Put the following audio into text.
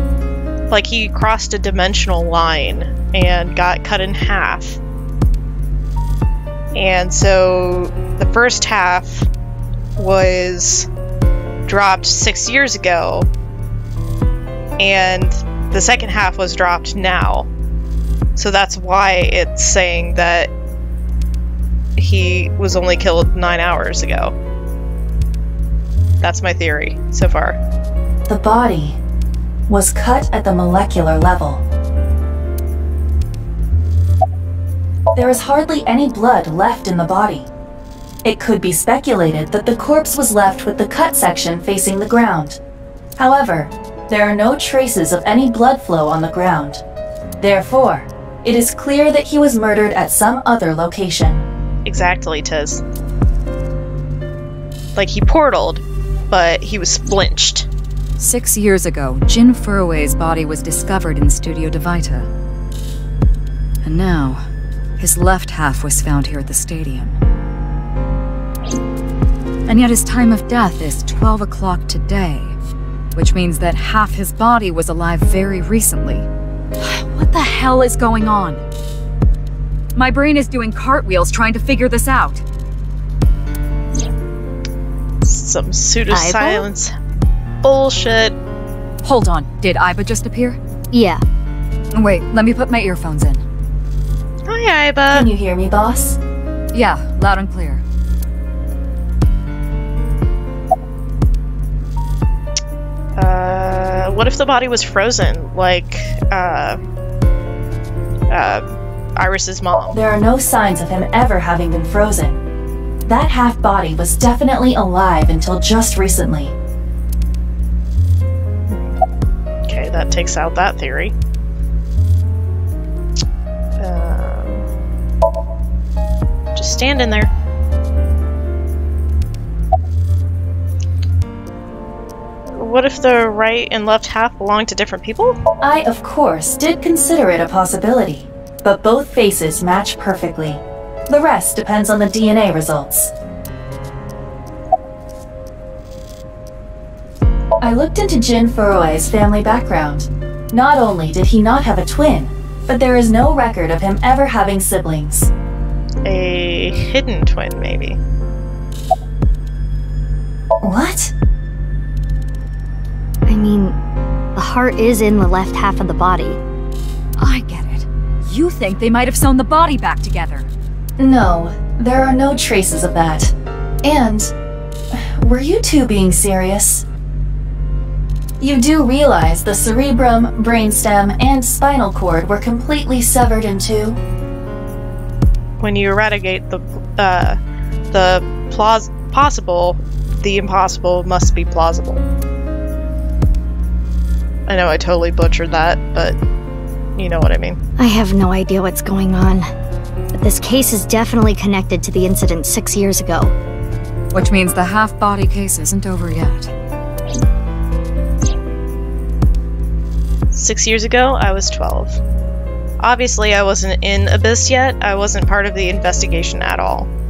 Like he crossed a dimensional line and got cut in half. And so the first half was dropped six years ago, and the second half was dropped now. So that's why it's saying that he was only killed nine hours ago. That's my theory so far. The body was cut at the molecular level. There is hardly any blood left in the body. It could be speculated that the corpse was left with the cut section facing the ground. However, there are no traces of any blood flow on the ground. Therefore, it is clear that he was murdered at some other location. Exactly, Tiz. Like he portaled, but he was splinched. Six years ago, Jin Furue's body was discovered in Studio Devita. And now, his left half was found here at the stadium. And yet his time of death is 12 o'clock today, which means that half his body was alive very recently. What the hell is going on? My brain is doing cartwheels trying to figure this out. Some pseudoscience bullshit. Hold on, did Aiba just appear? Yeah. Wait, let me put my earphones in. Hi, Aiba. Can you hear me, boss? Yeah, loud and clear. Uh, what if the body was frozen, like uh, uh, Iris's mom? There are no signs of him ever having been frozen. that half body was definitely alive until just recently. Okay, that takes out that theory. Just stand in there. What if the right and left half belong to different people? I, of course, did consider it a possibility, but both faces match perfectly. The rest depends on the DNA results. I looked into Jin Furue's family background. Not only did he not have a twin, but there is no record of him ever having siblings. A hidden twin, maybe. What? I mean, the heart is in the left half of the body. I get it. You think they might have sewn the body back together. No, there are no traces of that. And, were you two being serious? You do realize the cerebrum, brainstem, and spinal cord were completely severed in two? When you eradicate the uh, the plaus- possible, the impossible must be plausible. I know I totally butchered that, but you know what I mean. I have no idea what's going on. But this case is definitely connected to the incident six years ago. Which means the half body case isn't over yet. Six years ago, I was 12. Obviously, I wasn't in ABIS yet, I wasn't part of the investigation at all.